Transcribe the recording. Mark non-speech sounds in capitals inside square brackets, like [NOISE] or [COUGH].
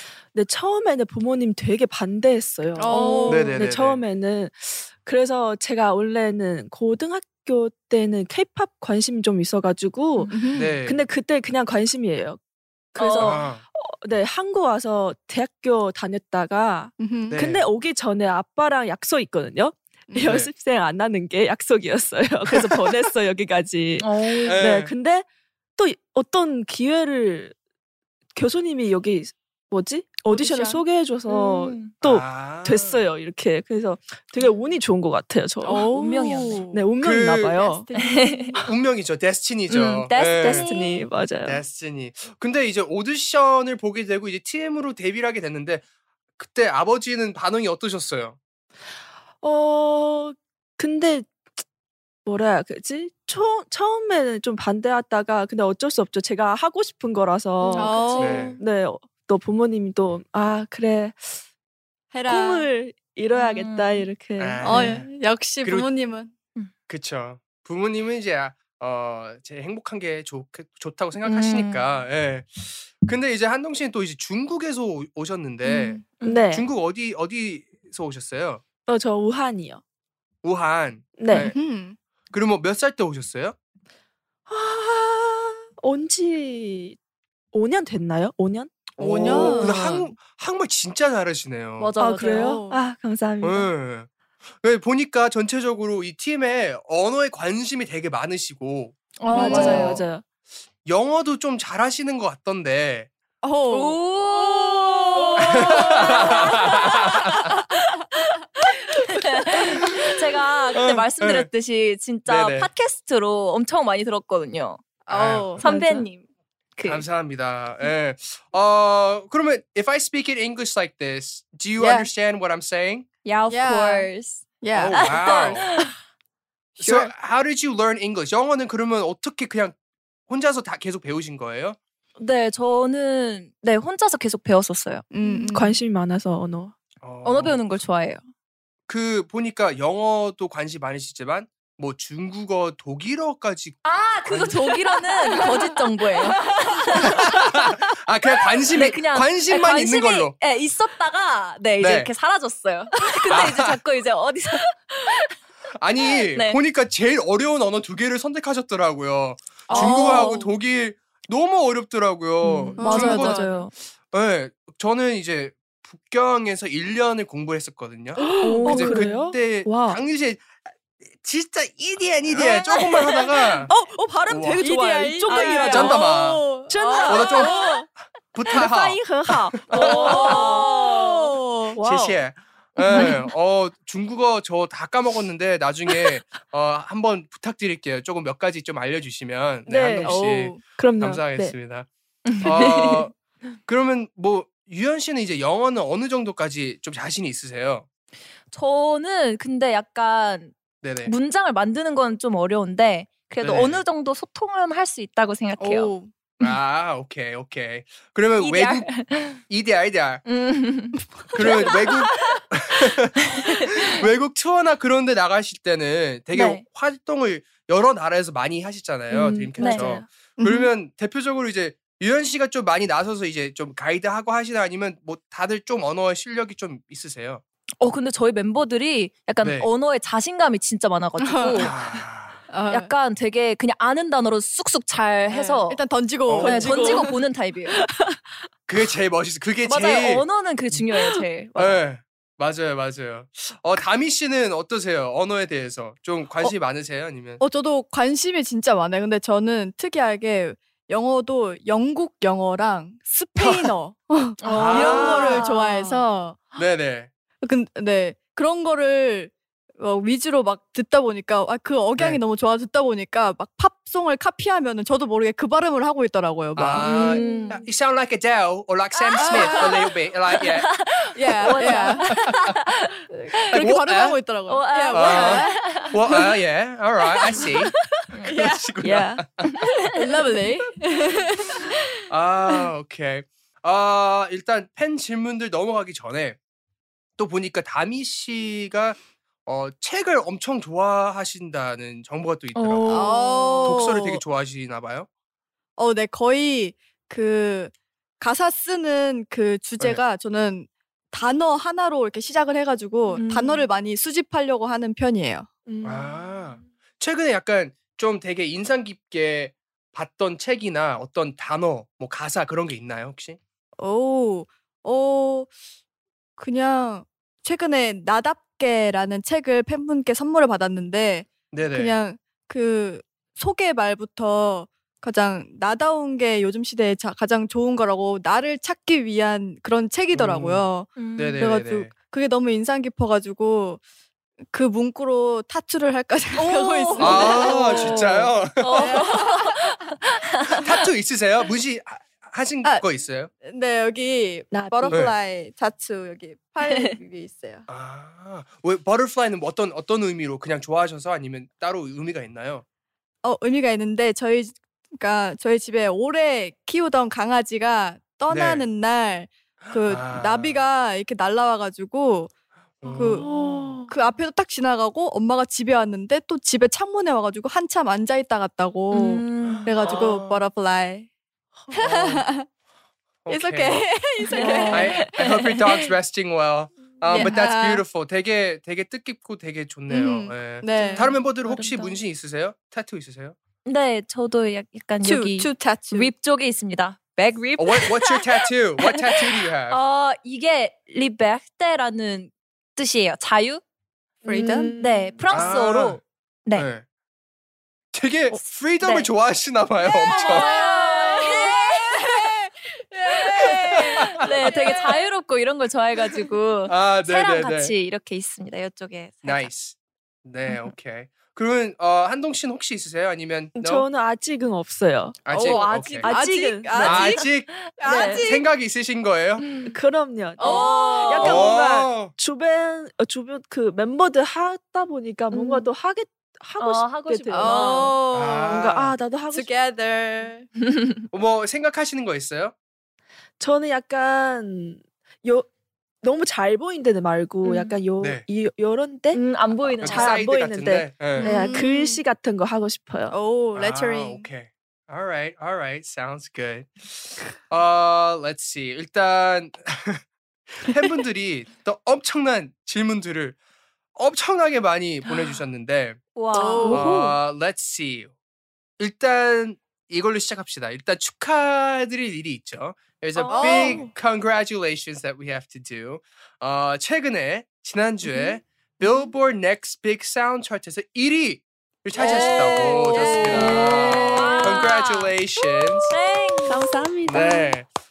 네, 처음에는 부모님 되게 반대했어요. 어. 네네네. 네, 처음에는 그래서 제가 원래는 고등학교 때는 케이팝 관심이 좀 있어가지고 음. 네. 근데 그때 그냥 관심이에요. 그래서 아, 네 한국 와서 대학교 다녔다가 음. 네. 근데 오기 전에 아빠랑 약속 있거든요. 네. 연습생 안 하는 게 약속이었어요. [LAUGHS] 그래서 보냈어 여기까지. 어. 네. 네, 근데 또 어떤 기회를 교수님이 여기 뭐지 오디션을 오디션? 소개해줘서 음. 또 아. 됐어요 이렇게. 그래서 되게 운이 좋은 것 같아요. 저. 오. 운명이었네. [LAUGHS] 네 운명이나 그- 봐요. [LAUGHS] 운명이죠. 데스티니죠. 음, 데스- 네. 데스티니 맞아요. 데스티니. 근데 이제 오디션을 보게 되고 이제 TM으로 데뷔를 하게 됐는데 그때 아버지는 반응이 어떠셨어요? 어 근데 뭐라 해야 그지? 초, 처음에는 좀 반대하다가 근데 어쩔 수 없죠. 제가 하고 싶은 거라서. 어. 네. 네. 또 부모님이 또아 그래 해라. 꿈을 이뤄야겠다 음. 이렇게. 아. 어, 네. 역시 그리고- 부모님은 그쵸. 부모님은 이제 아, 어, 제 행복한 게 좋, 좋다고 생각하시니까. 음. 예. 근데 이제 한동 씨는 또 이제 중국에서 오, 오셨는데 음. 네. 중국 어디 어디서 오셨어요? 어, 저 우한이요. 우한. 네. 음. 그러면 몇 살 때 오셨어요? 아, 온지 5년 됐나요? 5년? 오, 5년. 근데 한, 한국말 진짜 잘하시네요. 맞아, 아, 맞아요. 그래요? 아, 감사합니다. 예. 네, 보니까 전체적으로 이 팀에 언어에 관심이 되게 많으시고 어, 맞아요, 맞아요. 맞아요. 영어도 좀 잘하시는 것 같던데 오. 오. [LAUGHS] [LAUGHS] 제가 그때 어, 말씀드렸듯이 진짜 네네. 팟캐스트로 엄청 많이 들었거든요. 어. 선배님. 그 감사합니다. 예. 어 그러면 if I speak in English like this, do you Yeah. understand what I'm saying? Yeah, of Yeah. course. Yeah. Oh wow. so Sure. how did you learn English? 영어는 그러면 어떻게 그냥 혼자서 다 계속 배우신 거예요? 네, 저는 네 혼자서 계속 배웠었어요. 음, 음. 관심이 많아서 언어. 어, 언어 배우는 걸 좋아해요. 그 보니까 영어도 관심 많으시지만 뭐 중국어, 독일어까지 아, 그거 독일어는 거짓 정보예요. 아 그냥 관심이 네, 그냥 관심만 네, 있는 관심이, 걸로. 네, 있었다가 네 이제 네. 이렇게 사라졌어요. [LAUGHS] 근데 아. 이제 자꾸 이제 어디서 [LAUGHS] 아니 네. 보니까 제일 어려운 언어 두 개를 선택하셨더라고요. 어. 중국어하고 독일 너무 어렵더라고요. 음, 맞아요, 중국어- 맞아요. 네, 저는 이제 북경에서 1년을 공부했었거든요. 어, 이제 그래요? 그때 와. 당시에 진짜 이디안 이디안 아. 조금만 하다가 [LAUGHS] 어, 어 발음 되게 좋아요. 조금이라도. 짠다마. 짠다. 좀 어. [LAUGHS] 부탁하. 发音很好。谢谢。네, 어. 예, 어 중국어 저 다 까먹었는데 나중에 어 한번 부탁드릴게요. 조금 몇 가지 좀 알려주시면 네, 네. 한동 씨 네. 감사하겠습니다. 네. [LAUGHS] 어, 그러면 뭐 유현 씨는 이제 영어는 어느 정도까지 좀 자신이 있으세요? 저는 근데 약간 네네. 문장을 만드는 건 좀 어려운데 그래도 네네. 어느 정도 소통은 할 수 있다고 생각해요. 오. 아 오케이 오케이. 그러면 이디알. 외국 이디알 이디알. [LAUGHS] 음. 그러면 외국 외국 투어나 그런 데 나가실 때는 되게 네. 활동을 여러 나라에서 많이 하시잖아요. 음, 드림캐쳐. 맞아요. 그러면 대표적으로 이제 유현 씨가 좀 많이 나서서 이제 좀 가이드하고 하시나 아니면 뭐 다들 좀 언어 실력이 좀 있으세요? 어 근데 저희 멤버들이 약간 네. 언어에 자신감이 진짜 많아가지고 [LAUGHS] 아, 아, 약간 되게 그냥 아는 단어로 쑥쑥 잘 해서 네, 일단 던지고 어. 네, 던지고, 던지고 보는 타입이에요. [LAUGHS] 그게 제일 멋있어. 그게 맞아요. 제일 언어는 그게 중요해요, 제일. 맞아요. 네, 맞아요, 맞아요. 어 다미 씨는 어떠세요? 언어에 대해서 좀 관심이 많으세요? 아니면 어 저도 관심이 진짜 많아요. 근데 저는 특이하게 영어도 영국 영어랑 스페인어 [LAUGHS] [LAUGHS] 아. 이런 거를 좋아해서 네네. 근데 네, 그런 거를 어, 위주로 막 듣다 보니까 아, 그 억양이 네. 너무 좋아 듣다 보니까 막 팝송을 카피하면은 저도 모르게 그 발음을 하고 있더라고요. 막 아, 음. you sound like Adele or like Sam Smith a little bit, like yeah. [LAUGHS] yeah, yeah. [LAUGHS] 그렇게 뭐, 발음하고 에? 있더라고요. 어, 아, yeah, 아. Well, uh, yeah, all right, I see. [LAUGHS] Yeah. what? lovely. 아, 오케이. 아, 일단 팬 질문들 넘어가기 전에 또 보니까 다미 씨가 어, 책을 엄청 좋아하신다는 정보가 또 있더라고요. 오. 독서를 되게 좋아하시나 봐요. 어, 네, 거의 그 가사 쓰는 그 주제가 저는 단어 하나로 이렇게 시작을 해가지고 음. 단어를 많이 수집하려고 하는 편이에요. 음. 아, 최근에 약간 좀 되게 인상 깊게 봤던 책이나 어떤 단어, 뭐 가사 그런 게 있나요, 혹시? 오, 어, 그냥 최근에 나답 게라는 책을 팬분께 선물을 받았는데 네네. 그냥 그 소개 말부터 가장 나다운 게 요즘 시대에 자- 가장 좋은 거라고 나를 찾기 위한 그런 책이더라고요. 음. 네네. 그래가지고 그게 너무 인상 깊어가지고 그 문구로 타투를 할까 생각하고 [LAUGHS] 있습니다. 아, 진짜요? 어. [LAUGHS] 타투 있으세요? 무시 하- 하신 아, 거 있어요? 네 여기. 버터플라이 타투 여기 팔 [LAUGHS] 위에 있어요. 아, 왜 버터플라이는 뭐 어떤 어떤 의미로 그냥 좋아하셔서 아니면 따로 의미가 있나요? 어 의미가 있는데 저희 그러니까 저희 집에 오래 키우던 강아지가 떠나는 날그 아. 나비가 이렇게 날라와가지고 그- 어. 그 앞에도 딱 지나가고 엄마가 집에 왔는데 또 집에 창문에 와가지고 한참 앉아 있다 갔다고 음. 그래가지고 아. Butterfly. It's okay. It's okay. I, I hope your dog's resting well. Um, But that's Yeah. beautiful. 되게 되게 뜻깊고 되게 좋네요. 음, 예. 네. 다른 멤버들 혹시 아름다워. 문신 있으세요? 타투 있으세요? 네, 저도 약- 약간 two, 여기 two tattoo. 립 쪽에 있습니다. 백 립. Oh, what, what's your tattoo? What tattoo do you have? 어, 이게 리베르테라는 뜻이에요. 자유? freedom. 네, 프랑스어로. 아. 네. 되게 프리덤을 네. 좋아하시나 봐요, 엄청. 네, [LAUGHS] 되게 자유롭고 이런 걸 좋아해가지고 [LAUGHS] 아, 네, 새랑 네, 네. 같이 이렇게 있습니다. 이쪽에. 나이스. 네, [LAUGHS] 오케이. 그러면 어, 한동 씨는 혹시 있으세요? 아니면 no? 저는 아직은 없어요. 아직 오, 아직 아직- 아직 네. 아직 아직 생각이 있으신 거예요? 그럼요. 어. 약간 뭔가 어. 주변 어, 주변 그 멤버들 하다 보니까 뭔가 음. 또 하게 하고 어, 싶게 하고 싶어. 돼요. 어. 아. 뭔가 아 나도 하고 싶. together. 뭐 생각하시는 거 있어요? 저는 약간 요 너무 잘 보이는 데 말고 음. 약간 요 네. 이, 요런 데 음, 안 보이는 잘 안 보이는데. 네. 네, 음. 글씨 같은 거 하고 싶어요. 오, 아, lettering. okay. All right, all right. Sounds good. Uh, let's see. 일단 [LAUGHS] 팬분들이 또 엄청난 질문들을 엄청나게 많이 보내주셨는데, 와. 오. 어, let's see. 일단 이걸로 시작합시다. 일단 축하드릴 일이 있죠. There's a 어. big congratulations that we have to do. 어, 최근에 지난주에 Billboard Next Big Sound Chart에서 1위를 차지하셨다고. 와. Congratulations. 땡. 감사합니다. 네.